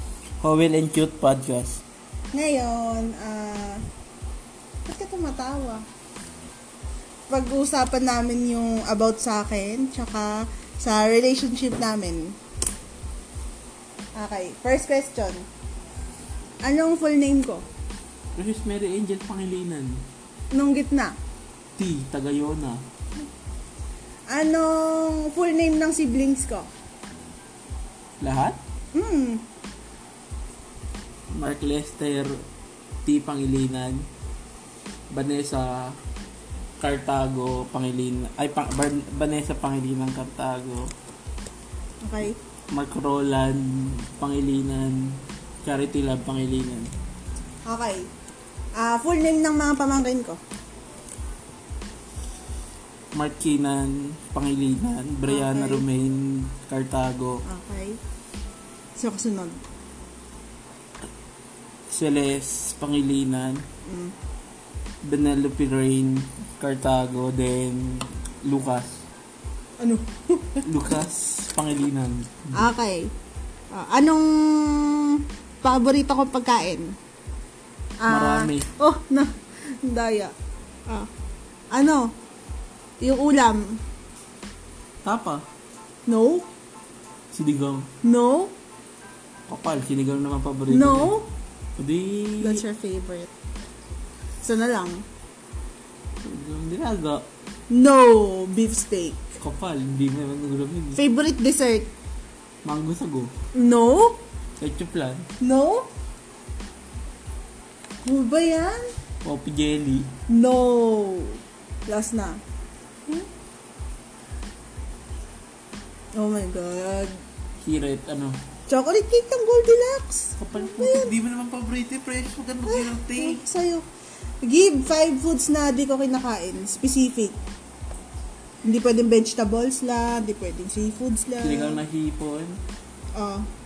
Howell and Cute Podcast. Ngayon, ah... ba't ka tumatawa? Pag-uusapan namin yung about sa akin, tsaka sa relationship namin. Okay, first question. Anong full name ko? Precious Mary Angel Pangilinan. Nung gitna. T. Tagayona. Anong full name ng siblings ko? Lahat? Hmm, Mark Lester. T. Pangilinan. Vanessa. Cartago. Pangilinan. Ay, pang, Ban- Vanessa Pangilinan Cartago. okay. Mark Roland. Pangilinan. Charity Lab Pangilinan. Okay. Ah, full name ng mga pamangkin ko. Mark Kinan. Pangilinan. Brianna Okay. Romaine. Cartago. Okay. So, kasunod. Celeste Pangilinan. Mm. Penelope Rain, Cartago, then Lucas. Ano? Lucas Pangilinan. Okay. Ah, anong paborito kong pagkain? Ah, Marami. Oh, na. Daya. Ah. Ano? Yung ulam. Tapa, No? sinigang. No? Kapal, sinigang naman paborito. No? ko. O Di, That's your favorite. Isa na lang. sinigang nilaga. No beef steak. Kapal, hindi mo naman ulam yun. Favorite dessert? Mango sago. No? Ketchup lang. No? Ano ba yan? Poppy jelly. No. Last na. Oh my God. Kiret, ano. Chocolate cake ng Goldilocks. Kapal po, hindi mo naman paborito yung fresh. Huwag ka Ano mag-ilang Ay, Sa'yo. Give five foods na di ko kinakain. Specific. Hindi pwedeng vegetables lang, hindi pwedeng seafoods lang. Sinigang na hipon. Oh.